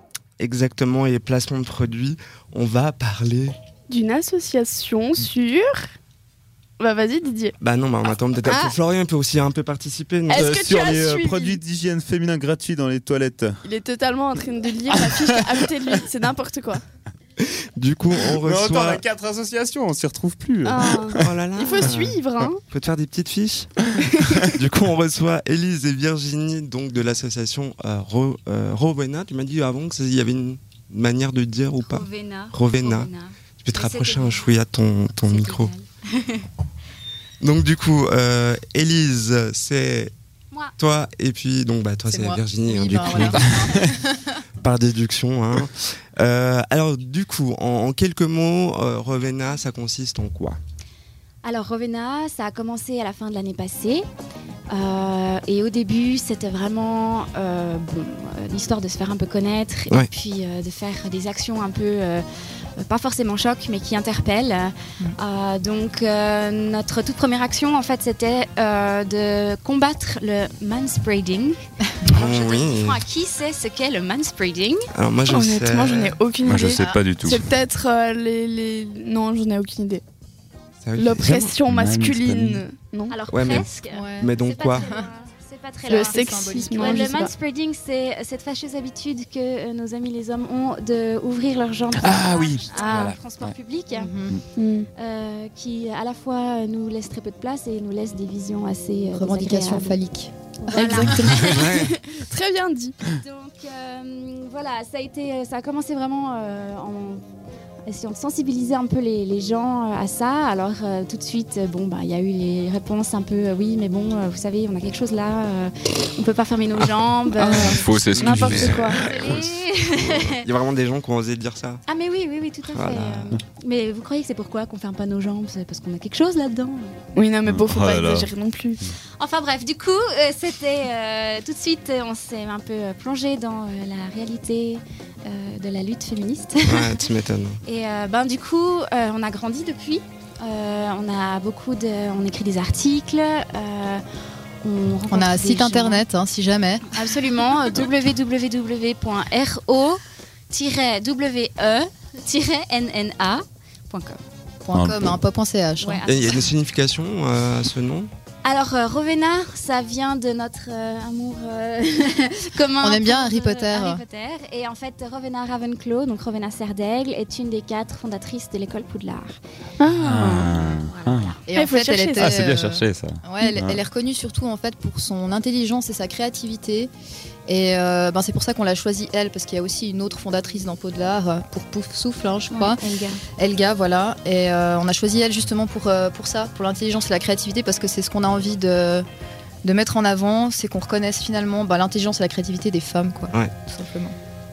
Exactement, et placement de produits, on va parler. D'une association sur. Bah vas-y Didier. Bah non, bah on attend peut-être un Ah. peu Florian, il peut aussi un peu participer. non Est-ce Euh, que tu sur as les euh, suivi produits d'hygiène féminin gratuits dans les toilettes. Il est totalement en train de lire la fiche à côté de lui. C'est n'importe quoi. Du coup, on Mais attends, on reçoit. a quatre associations, on s'y retrouve plus. Ah. Oh là là. Il faut suivre. Hein. Ouais, Faut te faire des petites fiches. du coup, on reçoit Élise et Virginie, donc de l'association euh, Ro- euh, Rowena. Tu m'as dit avant qu'il y avait une manière de dire ou pas Rovena. Rovena. Tu peux te Mais rapprocher c'était un bien. chouïa de ton, ton C'est micro. génial. Donc du coup, euh, Élise, c'est Moi. toi et puis donc bah toi C'est c'est moi. Virginie hein, Oui, du bah, coup voilà. par déduction. hein. Euh, alors du coup, en, en quelques mots, euh, Rovena, ça consiste en quoi Alors Rovena, ça a commencé à la fin de l'année passée. Euh, et au début, c'était vraiment euh, bon, euh, l'histoire de se faire un peu connaître Ouais. et puis euh, de faire des actions un peu, euh, euh, pas forcément choc, mais qui interpellent. Euh, donc euh, notre toute première action, en fait, c'était euh, de combattre le manspreading. Alors je te Ah Oui. dis, Franck, qui sait ce qu'est le manspreading Alors moi je Honnêtement, sais. je n'ai aucune Moi, je idée. sais pas du tout. C'est peut-être euh, les, les. Non, je n'ai aucune idée. Ça veut dire- L'oppression Vraiment masculine. Non. Alors Ouais, mais- presque. Ouais. Mais C'est donc pas quoi très loin. C'est pas très Le loin. sexisme. Ouais, non, je le sais pas. manspreading, c'est cette fâcheuse habitude que euh, nos amis les hommes ont de ouvrir leurs jambes Ah oui. à Voilà. un transport Ouais. public, Mhm. Mm. euh, qui à la fois nous laisse très peu de place et nous laisse des visions assez euh, Revendication désagréables. phallique. Voilà. Ouais. Très bien dit. Donc euh, voilà, ça a été, ça a commencé vraiment euh, en essayant de sensibiliser un peu les, les gens euh, à ça. Alors euh, tout de suite, euh, bon bah il y a eu les réponses un peu euh, oui, mais bon, euh, vous savez, on a quelque chose là, euh, on peut pas fermer nos jambes, Ah. euh, Faux, c'est n'importe quoi. Il y a vraiment des gens qui ont osé dire ça. Ah mais oui, oui, oui, tout à Voilà. fait. euh, Mais vous croyez que c'est pourquoi qu'on ferme pas nos jambes C'est parce qu'on a quelque chose là-dedans Oui, non, mais bon, faut Oh pas là là. exagérer non plus. Enfin bref, du coup, euh, c'était euh, tout de suite, euh, on s'est un peu euh, plongé dans euh, la réalité euh, de la lutte féministe. Ouais, tu m'étonnes. Et euh, ben du coup, euh, on a grandi depuis. Euh, on a beaucoup de, on écrit des articles. euh, on, rencontre On a un des site gens. internet, hein, si jamais. Absolument. euh, www.ro-we-nna.com. Point Un .com, peu. hein, pas point .ch. hein. Ouais, Et Il y a une signification euh, à ce nom Alors, euh, Rovena, ça vient de notre euh, amour euh, commun. On aime bien pour, Harry euh, Potter. Harry Potter. Et en fait, Rovena Ravenclaw, donc Rovena Serdaigle, est une des quatre fondatrices de l'école Poudlard. Voilà. Et en Ah, faut fait, elle chercher ça. était, Ah, c'est bien euh, cherché ça. Ouais, elle, Ouais. elle est reconnue surtout en fait pour son intelligence et sa créativité. Et euh, ben, c'est pour ça qu'on l'a choisie elle, parce qu'il y a aussi une autre fondatrice dans Poudlard, euh, pour Pouf Souffle, hein, je crois, Ouais, Helga. Elga, voilà. Et euh, on a choisi elle justement pour, euh, pour ça, pour l'intelligence et la créativité, parce que c'est ce qu'on a envie de, de mettre en avant, c'est qu'on reconnaisse finalement ben, l'intelligence et la créativité des femmes, quoi. Ouais. Tout simplement.